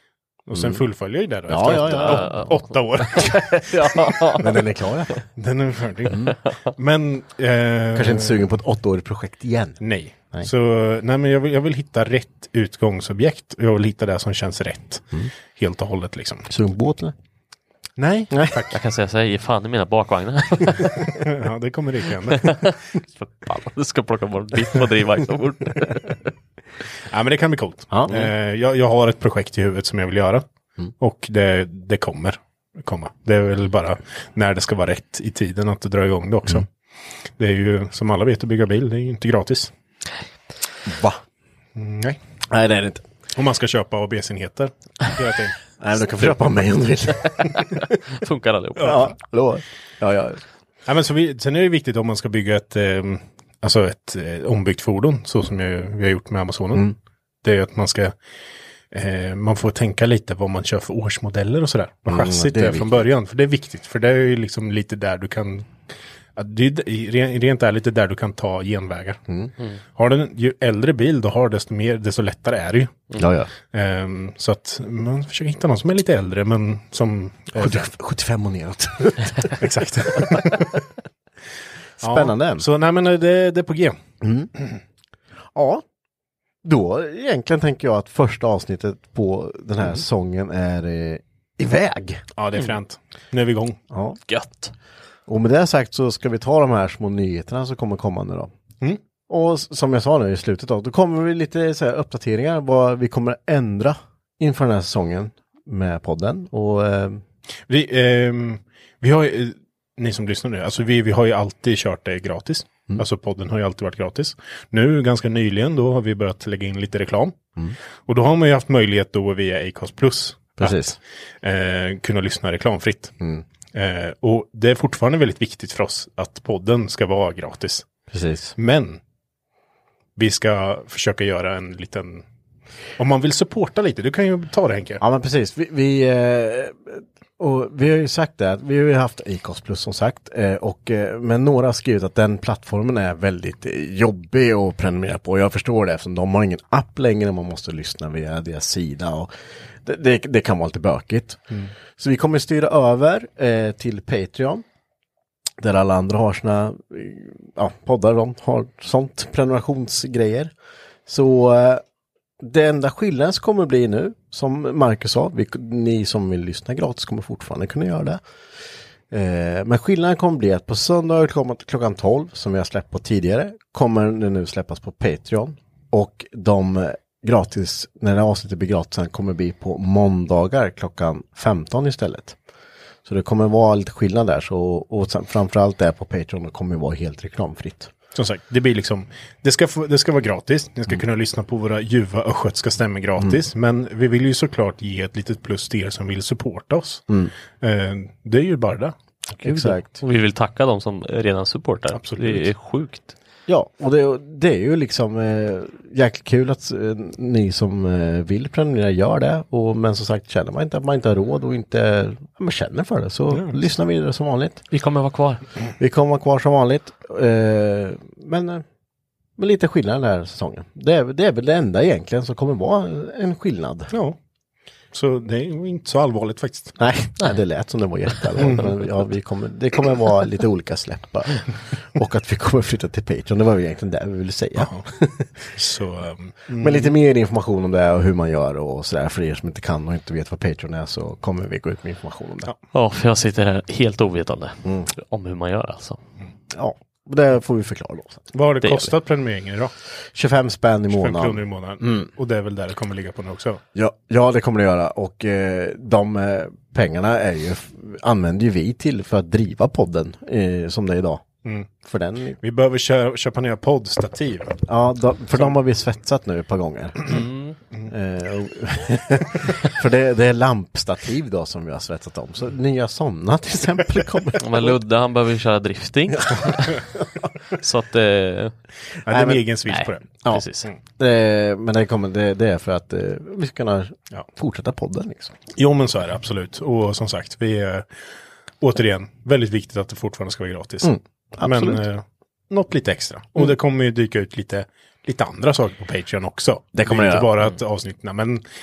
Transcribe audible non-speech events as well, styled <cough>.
Och sen fullföljer jag ju det då, Mm. Ja, efter ja, åtta, ja, ja, ja. <laughs> åtta år. <laughs> Men den är klar i alla fall. den är färdig. Men... eh, Kanske inte sugen på ett åttaårigt projekt igen. Nej. Nej. Så nej, men jag vill, jag vill hitta rätt Mm. utgångsobjekt. Jag vill hitta det som känns rätt. Helt och hållet liksom. Sugen på båt eller? Nej, Jag kan säga så här, ge fan i mina bakvagnar. <laughs> <laughs> ja, det kommer inte <laughs> hända. Förbannat, du ska plocka bort ditt på drivvagn så fort. <laughs> Ja, men det kan bli coolt. Ja. Mm. Eh, jag, jag har ett projekt i huvudet som jag vill göra. Och det, det kommer komma. Det är väl bara när det ska vara rätt i tiden att dra igång det också. Mm. Det är ju, som alla vet, att bygga bil, det är ju inte gratis. Va? Mm, nej. Nej, det är det inte. Om man ska köpa ABS-enheter. Det är ett ting. Nej, men du kan få köpa mig om du vill. Funkar allihop. Ja, hallå. Ja, ja. Ja, men så vi, sen är det viktigt om man ska bygga ett, eh, alltså ett eh, ombyggt fordon, så som jag, vi har gjort med Amazonen. Mm. Det är ju att man ska, eh, man får tänka lite vad man kör för årsmodeller och sådär. Vad Mm, chassit det det är är, från viktigt. början, för det är viktigt. För det är ju liksom lite där du kan, ja, det är, ju- re- rent ärligt det är där du kan ta genvägar. Mm. Mm. Har du en, ju äldre bil du har, desto, mer, desto lättare är det ju. ja, ja. Ehm, så att man försöker hitta någon som är lite äldre, men som... <laughs> eh, 75 och neråt. exakt. Spännande. Så nej men eh, det, det är på G. Ja. Då egentligen tänker jag att första avsnittet på den här säsongen är eh, iväg. Ja, det är fränt. Nu är vi igång. Ja. Gött. Och med det sagt så ska vi ta de här små nyheterna som kommer komma nu då. Och s- som jag sa nu i slutet då, då kommer vi lite så här, uppdateringar vad vi kommer ändra inför den här säsongen med podden. Och eh, Vi, ehm, vi har ju, eh, ni som lyssnar nu, alltså vi, vi har ju alltid kört det gratis. Alltså podden har ju alltid varit gratis. Nu ganska nyligen då har vi börjat lägga in lite reklam. Och då har man ju haft möjlighet då via Acast Plus Precis. att eh, kunna lyssna reklamfritt. Eh, och det är fortfarande väldigt viktigt för oss att podden ska vara gratis. precis. Men vi ska försöka göra en liten... Om man vill supporta lite, du kan ju ta det Henke. Ja men precis. Vi, vi, eh, och vi har ju sagt det, att vi har ju haft Acast Plus som sagt. eh, Och, eh, men några har skrivit att den plattformen är väldigt eh, jobbig att prenumerera på. Och jag förstår det eftersom de har ingen app längre. Man måste lyssna via deras sida. Och det, det, det kan vara lite bökigt. Så vi kommer styra över eh, till Patreon. Där alla andra har sina eh, ja, poddar, de har sånt prenumerationsgrejer. Så eh, det enda skillnaden som kommer bli nu, som Marcus sa, vi, ni som vill lyssna gratis kommer fortfarande kunna göra det. Eh, men skillnaden kommer bli att på söndag klockan- klockan 12, som vi har släppt på tidigare, kommer den nu släppas på Patreon. Och de eh, gratis, när det här avsnittet blir gratis, sen kommer bli på måndagar klockan 15 istället. Så det kommer vara lite skillnad där, så, och sen, framförallt där på Patreon det kommer det vara helt reklamfritt. Som sagt, det blir liksom, det ska, få, det ska vara gratis, ni ska kunna lyssna på våra ljuva östgötska stämmor gratis, men vi vill ju såklart ge ett litet plus till er som vill supporta oss. Eh, det är ju bara det. Exakt. Och vi vill tacka de som redan supportar. Absolut. Det är sjukt. Ja, och det, det är ju liksom eh, jäkligt kul att eh, ni som eh, vill prenumerera gör det. Och, men som sagt, känner man inte att man inte har råd och inte ja, men känner för det så lyssna vidare som vanligt. Vi kommer vara kvar. Vi kommer vara kvar som vanligt. Eh, men eh, med lite skillnad den här säsongen. Det är, det är väl det enda egentligen som kommer vara en skillnad. Ja. Så det är ju inte så allvarligt faktiskt. Nej, nej, det lät som det var jätteallvarligt. <laughs> Men ja, vi kommer, det kommer vara lite olika släppar. Och att vi kommer flytta till Patreon, det var ju egentligen det vi ville säga. Så, ehm, Men lite mer information om det och hur man gör och sådär. För er som inte kan och inte vet vad Patreon är så kommer vi gå ut med information om det. Ja, Ja, för jag sitter här helt ovetande Mm. om hur man gör alltså. och det får vi förklara då. sen. vad har det, Det gör kostat prenumereringen idag? 25 spänn i 25 månaden. kronor i månaden. Och det är väl där det kommer ligga på nu också. Ja, ja, det kommer det göra. Och eh, de eh, pengarna är ju, använder ju vi till för att driva podden eh, som det är idag. För, den, Vi behöver kö- köpa nya poddstativ. ja, de, för dem har vi svetsat nu ett par gånger. Eh, och- <laughs> för det, det är lampstativ då som vi har svetsat om. Så nya sådana till exempel kommer. Men Ludde han behöver ju köra drifting. så att eh, Ja, det är en men- egen switch nej. på det. Ja. precis. Eh, men det, kommer, det, det är för att eh, vi ska kunna Ja. fortsätta podden. Liksom. Jo men så är det absolut. Och som sagt, vi är återigen väldigt viktigt att det fortfarande ska vara gratis. Mm, absolut. Mm. Men eh, något lite extra. Och det kommer ju dyka ut lite, lite andra saker på Patreon också. Det kommer det är det inte göra. bara att avsnitten, men